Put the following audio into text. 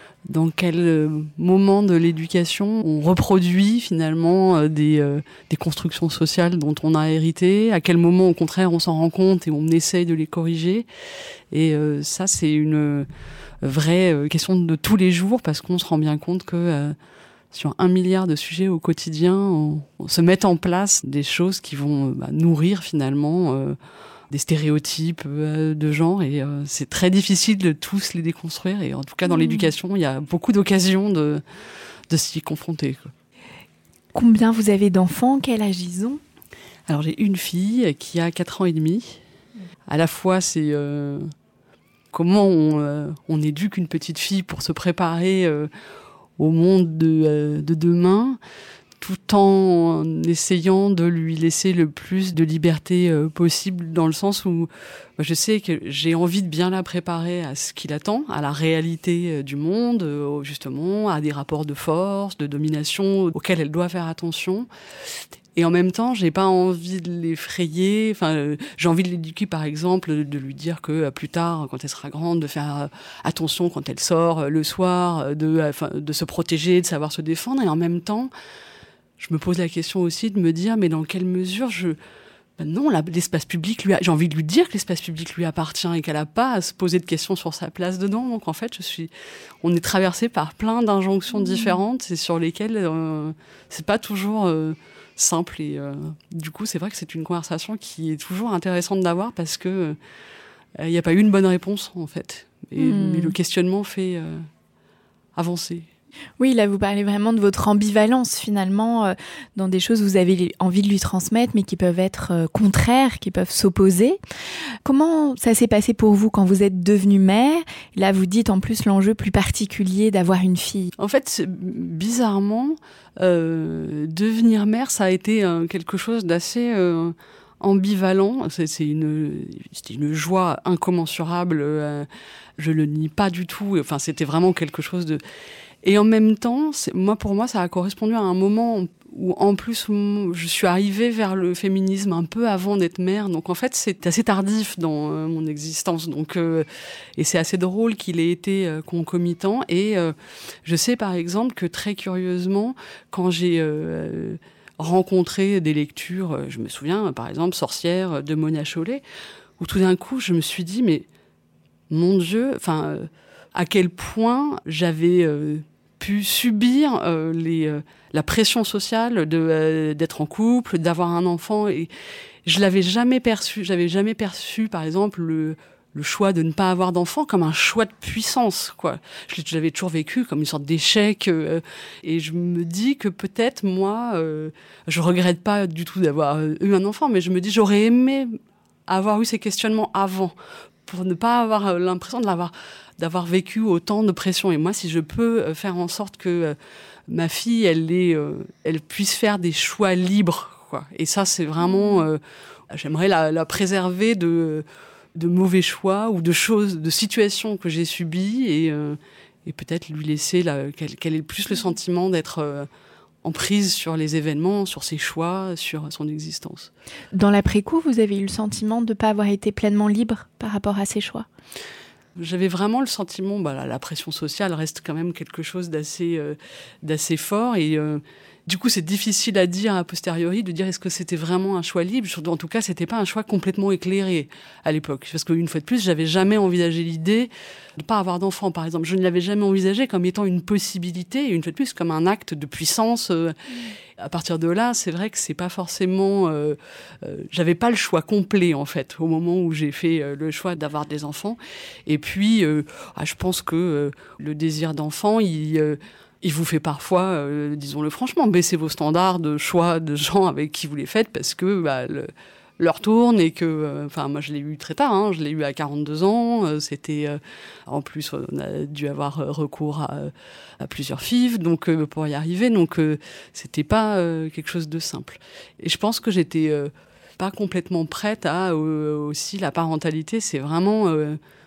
dans quel euh, moment de l'éducation on reproduit finalement euh, des, euh, des, constructions sociales dont on a hérité, à quel moment au contraire on s'en rend compte et on essaye de les corriger? Et ça c'est une vraie question de tous les jours parce qu'on se rend bien compte que sur un milliard de sujets au quotidien, on, se met en place des choses qui vont bah, nourrir finalement des stéréotypes euh, de genre et euh, c'est très difficile de tous les déconstruire et en tout cas dans mmh. l'éducation il y a beaucoup d'occasions de, de s'y confronter. Combien vous avez d'enfants? Quel âge ils ont? Alors j'ai une fille qui a 4 ans et demi. À la fois c'est euh, comment on, on, éduque une petite fille pour se préparer au monde de, de demain tout en essayant de lui laisser le plus de liberté euh, possible dans le sens où bah, je sais que j'ai envie de bien la préparer à ce qu'il attend, à la réalité euh, du monde, euh, justement, à des rapports de force, de domination auxquels elle doit faire attention. Et en même temps, j'ai pas envie de l'effrayer. Enfin, j'ai envie de l'éduquer, par exemple, de lui dire que plus tard, quand elle sera grande, de faire attention quand elle sort le soir, de, se protéger, de savoir se défendre. Et en même temps, je me pose la question aussi de me dire, mais dans quelle mesure je... Ben non, l'espace public, lui j'ai envie de lui dire que l'espace public lui appartient et qu'elle n'a pas à se poser de questions sur sa place dedans. Donc en fait, je suis, on est traversé par plein d'injonctions mmh. différentes et sur lesquelles euh, c'est pas toujours euh, simple. Et euh, du coup, c'est vrai que c'est une conversation qui est toujours intéressante d'avoir parce que il n'y a pas eu une bonne réponse en fait. Et, mmh. Mais le questionnement fait avancer. Oui, là, vous parlez vraiment de votre ambivalence finalement euh, dans des choses que vous avez envie de lui transmettre, mais qui peuvent être euh, contraires, qui peuvent s'opposer. Comment ça s'est passé pour vous quand vous êtes devenue mère? Là, vous dites en plus l'enjeu plus particulier d'avoir une fille. En fait, bizarrement, euh, devenir mère, ça a été quelque chose d'assez ambivalent. C'est une, une joie incommensurable. je le nie pas du tout. Enfin, c'était vraiment quelque chose de et en même temps, moi, pour moi, ça a correspondu à un moment où, en plus, je suis arrivée vers le féminisme un peu avant d'être mère. Donc, en fait, c'est assez tardif dans euh, mon existence. Donc, euh, et c'est assez drôle qu'il ait été euh, concomitant. Et je sais, par exemple, que très curieusement, quand j'ai rencontré des lectures, je me souviens par exemple Sorcière de Monia Chollet, où tout d'un coup je me suis dit mais mon Dieu, enfin à quel point j'avais pu subir les, la pression sociale de d'être en couple, d'avoir un enfant et je l'avais jamais perçu, j'avais jamais perçu par exemple le le choix de ne pas avoir d'enfant comme un choix de puissance quoi. Je l'avais toujours vécu comme une sorte d'échec euh, et je me dis que peut-être moi euh, je regrette pas du tout d'avoir euh, eu un enfant mais je me dis j'aurais aimé avoir eu ces questionnements avant pour ne pas avoir euh, l'impression d'avoir vécu autant de pression. Et moi si je peux faire en sorte que ma fille elle est elle puisse faire des choix libres quoi. Et ça c'est vraiment j'aimerais la, préserver de de mauvais choix ou de choses, de situations que j'ai subies et, euh, peut-être lui laisser qu'elle ait plus le sentiment d'être euh, en prise sur les événements, sur ses choix, sur son existence. Dans l'après-coup, vous avez eu le sentiment de ne pas avoir été pleinement libre par rapport à ses choix? J'avais vraiment le sentiment, bah, la, la, pression sociale reste quand même quelque chose d'assez euh, d'assez fort et euh, du coup, c'est difficile à dire a posteriori de dire est-ce que c'était vraiment un choix libre. En tout cas, c'était pas un choix complètement éclairé à l'époque, parce qu'une fois de plus, j'avais jamais envisagé l'idée de pas avoir d'enfant, par exemple. Je ne l'avais jamais envisagé comme étant une possibilité, une fois de plus, comme un acte de puissance. Euh, à partir de là, c'est vrai que c'est pas forcément. Euh, euh, J'avais pas le choix complet en fait au moment où j'ai fait euh, le choix d'avoir des enfants. Et puis, euh, ah, je pense que le désir d'enfant, il il vous fait parfois, euh, disons-le franchement, baisser vos standards de choix de gens avec qui vous les faites parce que bah, le, leur tourne et que, euh, enfin, moi je l'ai eu très tard, hein, je l'ai eu à 42 ans. Euh, C'était, euh, en plus, on a dû avoir recours à, plusieurs FIV, donc pour y arriver, donc c'était pas quelque chose de simple. Et je pense que j'étais pas complètement prête à aussi la parentalité. C'est vraiment